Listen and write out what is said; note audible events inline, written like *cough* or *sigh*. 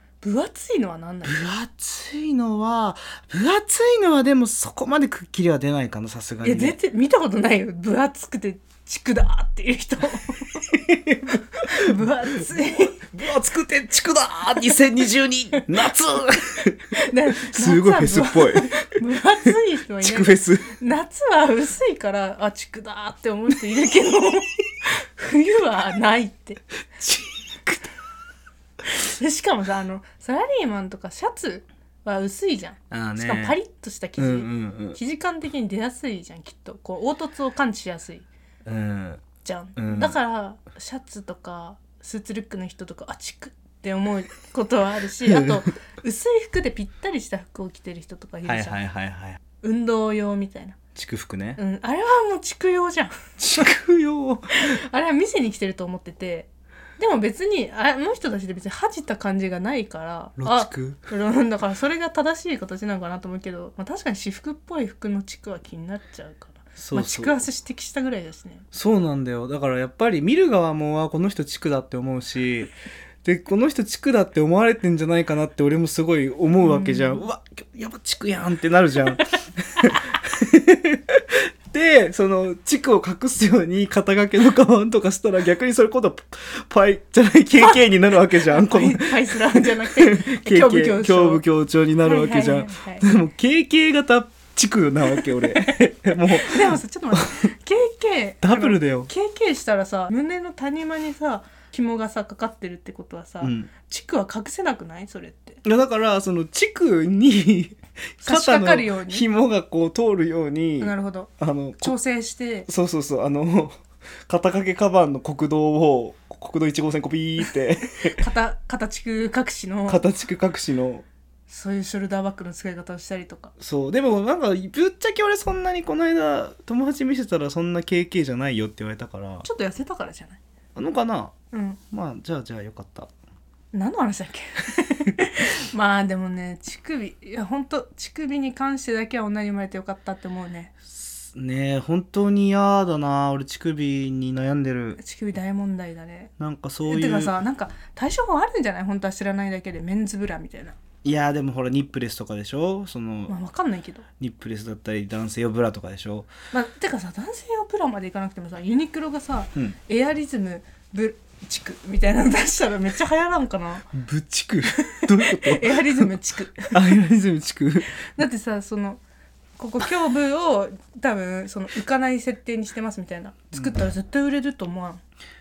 分厚いのはなんなの分厚いのは分厚いのはでもそこまでくっきりは出ないかなさすがいやに、ね絶、対見たことないよ分厚くてチクだーっていう *laughs* 人分厚い分厚くて地区だー2022夏 *laughs* ねすごいフェスっぽい夏は分厚い人はいチなクいフェス。夏は薄いからあチクだーって思う人いるけど *laughs* 冬はないってチでしかもさあのサラリーマンとかシャツは薄いじゃん、 *laughs* ああね。しかもパリッとした生う地、んうん生地感的に出やすいじゃんきっとこう凹凸を感知しやすいうん。うん。じゃん、うんだからシャツとかスーツルックの人とかあチクって思うことはあるしあと薄い服でぴったりした服を着てる人とかいるじゃはん、いはいはいはい。運動用みたいな、祝福ねう。ん、あれはもう地区用じゃん祝よ。 *laughs* あれは店に来てると思っててでも別にあの人たちで別に恥じた感じがないからロチあク。うんだからそれが正しい形なのかなと思うけど、まあ、確かに私服っぽい服の地区は気になっちゃうからそうまあ、そちうくわす指摘したぐらいだしねそうなんだよ。だからやっぱり見る側も、あ、この人地区だって思うし、 *laughs* で、この人地区だって思われてんじゃないかなって俺もすごい思うわけじゃん。うわ、やば地区やんってなるじゃん。 *laughs* で、その、地区を隠すように肩掛けのカバンとかしたら逆にそれ今度パパイじゃない KK になるわけ *laughs* じゃん。このパイスラーじゃ *laughs* なくて胸部強 KK、胸調部強調になるわけじゃはんいはいはい。でも KK 型地区なわけ俺。 *laughs* もう、でもさちょっと待 *laughs* って KK ダブルだよ。 KK したらさ胸の谷間にさ紐がさかかってるってことはさ、うんチクは隠せなくないそれっていやだからその地区に *laughs* 差し掛かるように肩の紐がこう通るようになるほどあのこ調整してそうそうそうあの *laughs* 肩掛けカバンの国道を国道1号線こうピーって *laughs* 肩肩チク隠しの肩地区隠しのそういうショルダーバッグの使い方をしたりとかそうでもなんかぶっちゃけ俺そんなにこの間友達見せたらそんな KK じゃないよって言われたからちょっと痩せたからじゃないあのかなうんまあじゃあじゃあよかった何の話だっけ *laughs* まあでもね乳首いや本当乳首に関してだけは女に生まれてよかったって思うねねえ本当に嫌だな俺乳首に悩んでる乳首大問題だねなんかそういうてかさなんか対処法あるんじゃない本当は知らないだけでメンズブラみたいな、いやでもほらニップレスとかでしょその、まあ、わかんないけどニップレスだったり男性用ブラとかでしょ、まあてかさ男性用ブラまでいかなくてもさユニクロがさ、うんエアリズムブチクみたいなの出したらめっちゃ流行らんかなぶち *laughs* くどういうこ *laughs* エアリズムチクとアイラリズムちくだってさそのここ胸部を多分その浮かない設定にしてますみたいな作ったら絶対売れると思わ